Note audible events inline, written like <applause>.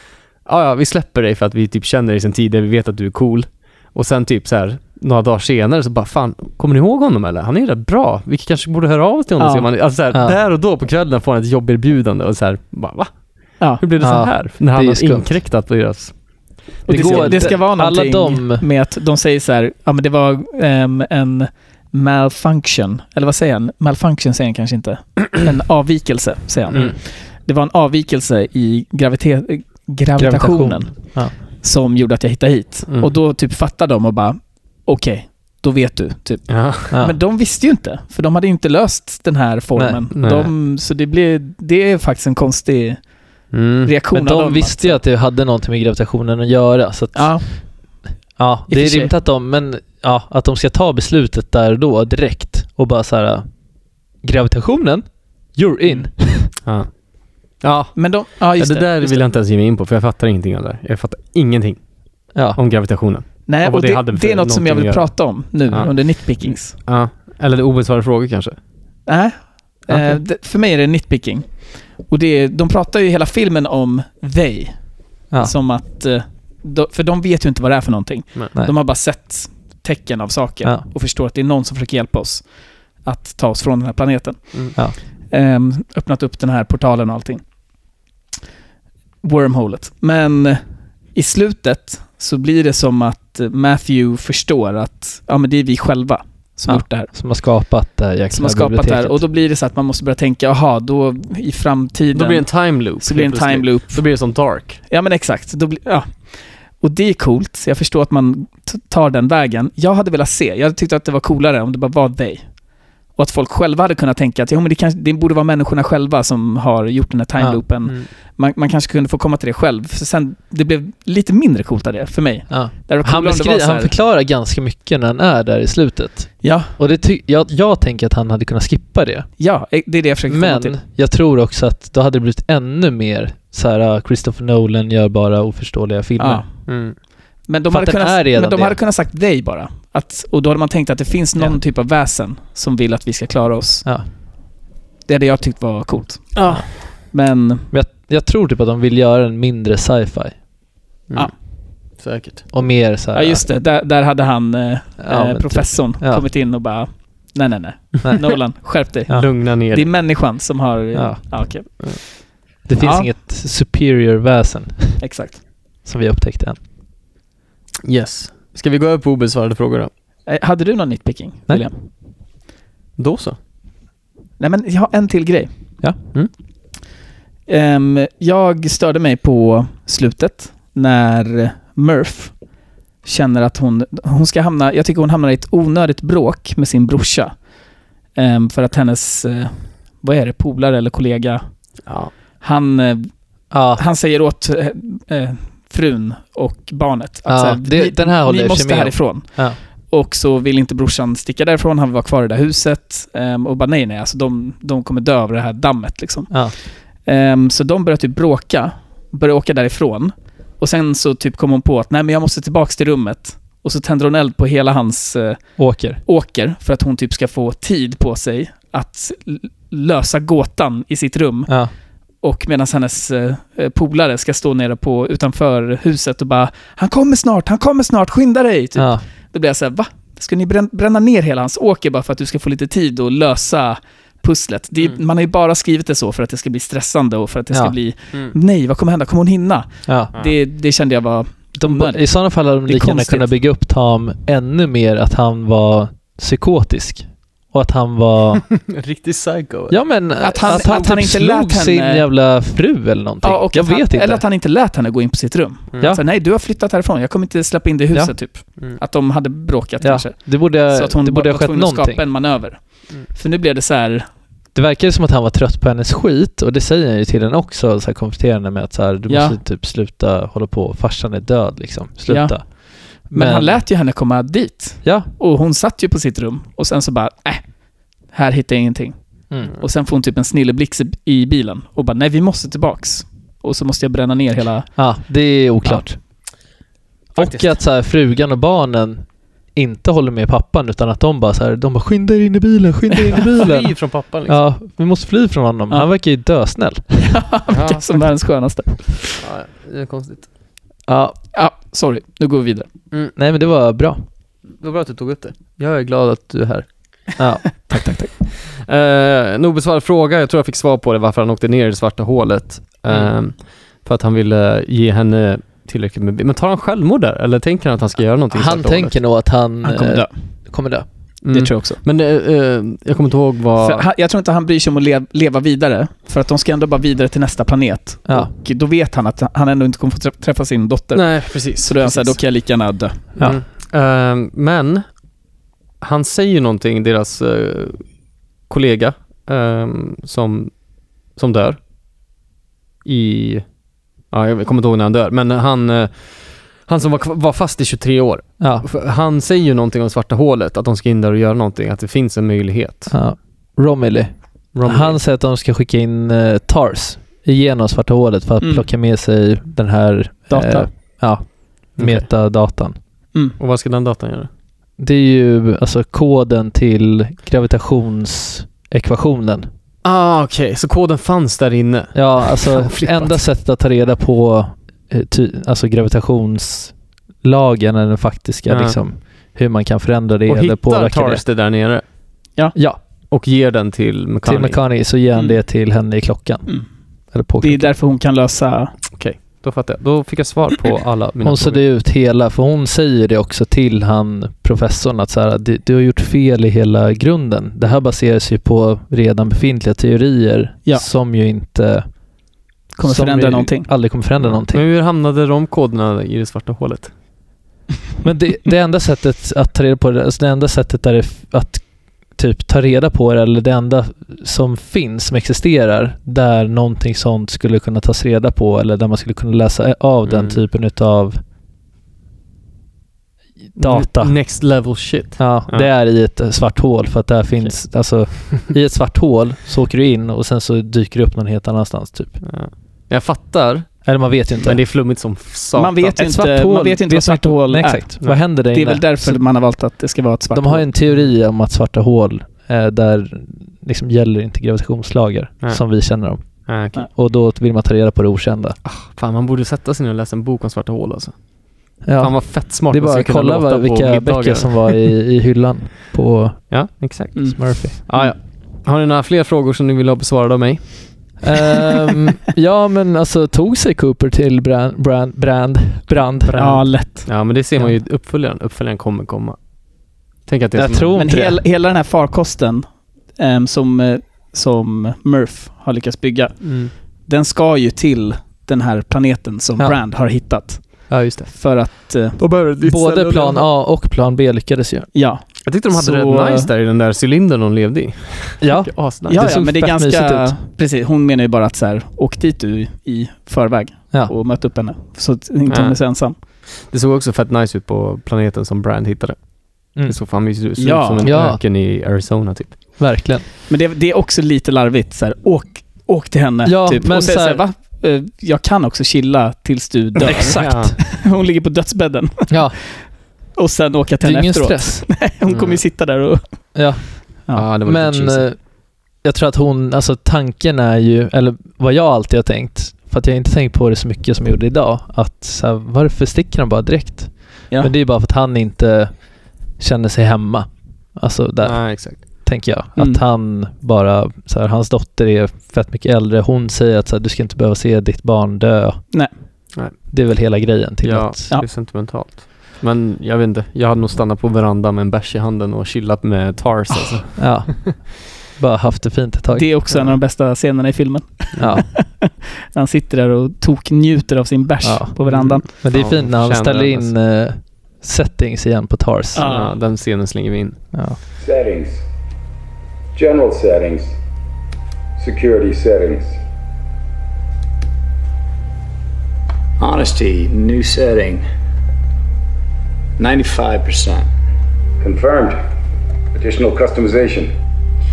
ja ja, vi släpper dig för att vi typ känner dig sen tidigare, vi vet att du är cool. Och sen typ så här några dagar senare så bara fan, kommer ni ihåg honom eller? Han är ju rätt bra. Vi kanske borde höra av oss till honom. Ja. ser Man, alltså så här, Ja. Där och då på kvällen får han ett jobberbjudande och så här, bara, va? Ja. Hur blev det så Ja, här? När han ju har skumt. inkräktat på deras... Och det, Det ska, går det inte. ska vara Alla någonting de- med att de säger så här, ja men det var ehm, en malfunction, eller vad säger han? Malfunction säger han <clears throat> kanske inte. En avvikelse, säger han. Mm. Det var en avvikelse i gravite- eh, gravitationen Gravitation. Ja. som gjorde att jag hittade hit. Mm. Och då typ fattar de och bara, okej, då vet du. Typ. Ja. Ja. Men de visste ju inte, för de hade ju inte löst den här formen. Nej, nej. De, så det, blir, det är faktiskt en konstig Mm. reaktion Men av de dem, visste ju alltså. att det hade någonting med gravitationen att göra, så att Ja, Ja, I det och är för sig. rimligt att de, men, ja, att de ska ta beslutet där och då direkt och bara så här gravitationen, you're Mm. in. Ja. Ja, Men de, ja, Ja, just det där just vill jag inte ens ge mig in på för jag fattar ingenting av det där. Jag fattar ingenting Ja. om gravitationen. Nej, Och vad och det det, hade för det är något som jag någonting vill att göra. prata om nu Ja. under nitpickings. Ja. Eller det är obesvarade frågor kanske. Nej, Okej. eh, Äh? det, för mig är det nitpicking. Och det, är- de pratar ju hela filmen om they. Ja. Som att, eh, de, för de vet ju inte vad det är för någonting. Nej. De har bara sett tecken av saker Ja. och förstår att det är någon som försöker hjälpa oss att ta oss från den här planeten. Mm. Ja. Ehm, öppnat upp den här portalen och allting. Wormholet. Men eh, i slutet så blir det som att eh, Matthew förstår att ja, men det är vi själva som Ja. har gjort det här. Som har skapat det här jäkla Som har skapat det här. Och då blir det så att man måste börja tänka, jaha, då i framtiden Då blir det en time loop. så blir det en helt plötsligt. time loop. Då blir det som dark. Ja men exakt. Då blir, ja. Och det är coolt, så jag förstår att man t- tar den vägen. Jag hade velat se, jag tyckte att det var coolare om det bara var they. Och att folk själva hade kunnat tänka att ja, men det, kanske, det borde vara människorna själva som har gjort den här timeloopen. Ja. Mm. Man, man kanske kunde få komma till det själv. Så sen, det blev lite mindre coolt av det, för mig. Ja. Det hade Han, varit coolare om det var beskri- så han här, förklarar ganska mycket när han är där i slutet. ja, Och det ty- jag, jag tänker att han hade kunnat skippa det. ja, eh, det är det jag försöker komma till. Men jag tror också att då hade det blivit ännu mer så här uh, Christopher Nolan gör bara oförståeliga filmer. Ja. Mm. Men de, För hade att den kunnat, är redan men de det. hade kunnat sagt they bara. Att, och då hade man tänkt att det finns någon Ja. typ av väsen som vill att vi ska klara oss. Ja. Det hade jag tyckt var coolt. Ja. Men Men jag, jag tror typ att de vill göra en mindre sci-fi. Ja. Säkert. Och mer så här, Ja just det, där, där hade han, eh, Ja, men eh, typ. professorn, Ja. kommit in och bara Nej nej nej, Nej. <laughs> Nolan, skärp dig. <laughs> Ja. Lugna ner Det är dig. människan som har... Ja. Ja, ja okej. Det finns Ja. inget superior väsen Exakt. som vi upptäckte än. Yes. Ska vi gå över på obesvarade frågor då? Eh, Hade du någon nitpicking? Nej. William? Då så. Nej men jag har en till grej. Ja. Mm. Ehm, jag störde mig på slutet när Murph känner att hon, hon ska hamna, jag tycker hon hamnar i ett onödigt bråk med sin brorsa. Ehm, för att hennes, eh, vad är det, polare eller kollega, Ja. han eh, Ja, han säger åt eh, eh, frun och barnet att Ja, så här, det- ni, den här håller ni jag i måste kemin om." härifrån. Ja. Och så vill inte brorsan sticka därifrån, han vill vara kvar i det där huset. ehm, och bara nej, nej, alltså de, de kommer dö av det här dammet liksom. Ja. Ehm, så de börjar typ bråka, börjar åka därifrån. Och sen så typ kom hon på att nej, men jag måste tillbaks till rummet. Och så tänder hon eld på hela hans eh, åker. åker för att hon typ ska få tid på sig att l- lösa gåtan i sitt rum. Ja. Och medan hennes eh, eh, polare ska stå nere på, utanför huset och bara “Han kommer snart, han kommer snart, skynda dig!” typ. Ja. Då blir jag så här, va? Ska ni brän- bränna ner hela hans åker bara för att du ska få lite tid att lösa pusslet? Det är, Mm. Man har ju bara skrivit det så för att det ska bli stressande och för att det ska Ja. bli Mm. “Nej, vad kommer hända? Kommer hon hinna?” Ja. det, det kände jag var... De, Onödigt. I sådana fall hade de Det är lika gärna konstigt. kunnat bygga upp Tam ännu mer att han var psykotisk. Och att han var... <laughs> Riktig psycho. Ja men Att han- att han, att han typ inte slog lät henne- sin jävla fru eller någonting. Ja, och jag att han, vet inte. Eller att han inte lät henne gå in på sitt rum. Ja. Så, här, Nej, du har flyttat härifrån, jag kommer inte släppa in dig i huset, Ja. typ. Mm. Att de hade bråkat ja, kanske. det borde, Så att hon det borde ha bara var skett tvungen att skapa någonting. en manöver. Mm. För nu blev det så här, Det verkar ju som att han var trött på hennes skit och det säger han ju till henne också, så här konfronterande med att så här, du Ja. måste typ sluta hålla på, farsan är död liksom, sluta. Men, han lät ju henne komma dit. Ja, Och hon satt ju på sitt rum. Och sen så bara, äh, här hittar jag ingenting. mm. Och sen får hon typ en snilleblixt i- i bilen. Och bara, nej vi måste tillbaks. Och så måste jag bränna ner <laughs> hela... ja det är oklart. Faktiskt. och att så här, frugan och barnen inte håller med pappan utan att de bara så här, de bara skynda er in i bilen, skynda <laughs> er in i bilen. Fly från pappan liksom. Ja, vi måste fly från honom. Ja. Han verkar ju dösnäll. <laughs> Vilka som världens skönaste. Ja, det är konstigt. Ja, Ja, sorry. Nu går vi vidare. nej men det var bra. Vad bra att du tog upp det. Jag är glad att du är här. <laughs> Ja, Eh, en obesvarad fråga, jag tror jag fick svar på det, varför han åkte ner i det svarta hålet. Eh, för att han ville ge henne tillräckligt med... Men tar han självmord där? Eller tänker han att han ska göra någonting i han svarta hålet? tänker nog att han, Han kommer eh, dö. kommer dö. Mm. Det tror jag också. Men eh, eh, jag kommer inte ihåg vad... För han, jag tror inte han bryr sig om att le- leva vidare. För att de ska ändå bara vidare till nästa planet. Ja. Och då vet han att han ändå inte kommer få trä- träffa sin dotter. Nej, precis. Så då är han såhär, då precis. kan jag lika gärna dö. Ja. Mm. Eh, men han säger ju någonting, deras eh, kollega eh, som, som dör i... Ja, jag kommer inte ihåg när han dör, men han, eh, han som var, kv- var fast i 23 år. Ja. För Han säger ju någonting om svarta hålet, att de ska in där och göra någonting, att det finns en möjlighet. ja. Romilly. Romilly. Han säger att de ska skicka in eh, TARS igenom svarta hålet för att Mm. plocka med sig den här Data. eh, ja, Okej. metadatan. Och vad ska den datan göra? Det är ju alltså koden till gravitationsekvationen. Ah, okej. Så koden fanns där inne? <laughs> Ja, alltså Fan, flippat. enda sättet att ta reda på eh, ty, alltså gravitationslagen eller den faktiska Ja. liksom, hur man kan förändra det och eller hittar påverka det. Tars det där nere Ja, och ger den till McCartney? till McCartney så ger han Mm. det till henne i klockan. Mm. Eller på Det är klockan. därför hon kan lösa... Då fattar jag. Då fick jag svar <clears throat> på alla mina Hon såg frågor. ut hela, för hon säger det också till han professorn att så här, du, du har gjort fel i hela grunden. Det här baseras ju på redan befintliga teorier Ja. som ju inte Kommer som förändra ju någonting. Mm. aldrig kommer förändra någonting. Men hur hamnade de koderna i det svarta hålet? Men det, det enda sättet att ta reda på det, alltså det enda sättet där det, f- att typ ta reda på det eller det enda som finns, som existerar, där någonting sånt skulle kunna tas reda på eller där man skulle kunna läsa eh, av den Mm. typen utav data. N- Next level shit. Ja, Ja. det är i ett eh, svart hål för att där finns, alltså i ett svart hål så åker du in och sen så dyker det upp någon helt annanstans typ. Ja. Jag fattar, Eller man vet ju inte. men det är flummigt som satan. Man vet ju Ett inte, man vet ju inte det är vad svarta hål Nej, är. exakt. Vad händer där Det är inne? väl därför man har valt att det ska vara ett svart De har hål. ju en teori om att svarta hål eh, där liksom gäller inte gravitationslagar Nej. som vi känner dem. Ah, okej. Och då vill man ta reda på det okända. Fan, man borde sätta sig ner och läsa en bok om svarta hål alltså. Fan Ja. vad fett smart Det är man bara skulle att kunna kolla låta vad, på vilka middagar. böcker som var i, i hyllan på Ja, exakt. Mm. Smurfy. Ah, ja. Har ni några fler frågor som ni vill ha besvarade av mig? <laughs> Ehm, ja men alltså tog sig Cooper till brand, brand, brand, brand. Ja, lätt. Ja, men det ser man ju i uppföljaren. Uppföljaren kommer komma. Tänk att det är Jag som- tror Men inte hel, hela den här farkosten ehm, som, eh, som Murph har lyckats bygga, Mm. den ska ju till den här planeten som Ja. Brand har hittat. Ja just det. För att, eh, det. Både plan A och plan B lyckades ju. ja. Jag tyckte de hade Så- rätt nice där i den där cylindern de levde i. Ja. Det är asnice. Ja, Det ja, såg men det är fett ganska... mysigt Precis, hon menar ju bara att så här, åk dit du i förväg Ja. och möt upp henne. Så att inte hon är så ensam. Det såg också fett nice ut på planeten som Brand hittade. Mm. Det såg fan mysigt ut. Det såg Ja. ut som en Ja. öken i Arizona typ. Verkligen. Men det, det är också lite larvigt så här, åk, åk till henne. Ja, typ. men och säga så så här- här, va? Eh, Jag kan också chilla tills <laughs> du dör. Exakt. Hon ligger på dödsbädden. Ja, Och sen åka det till är henne ingen efteråt. stress. <laughs> Hon kommer ju sitta där och... Mm. Ja. Ja, det var Men lite cheesy. eh, jag tror att hon, alltså tanken är ju, eller vad jag alltid har tänkt, för att jag har inte tänkt på det så mycket som jag gjorde idag, att så här, varför sticker han bara direkt? Ja. Men det är ju bara för att han inte känner sig hemma. Alltså där, Nej, exakt. tänker jag. Mm. Att han bara, så här, hans dotter är fett mycket äldre, hon säger att så här, du ska inte behöva se ditt barn dö. Nej. Nej. Det är väl hela grejen till Ja, att... det är sentimentalt. Men jag vet inte, jag hade nog stannat på verandan med en bärs i handen och chillat med Tars alltså. Ja. Bara haft det fint ett tag. Det är också en av de bästa scenerna i filmen. Ja. När han sitter där och toknjuter av sin bärs Ja. på verandan. Men det är Ja, fint när han förtjänar ställer den, in eh, settings igen på TARS. Ja. Ja, den scenen slänger vi in. Ja. Settings. General settings. Security settings. Honesty, new setting. 95%. Confirmed. Additional customization.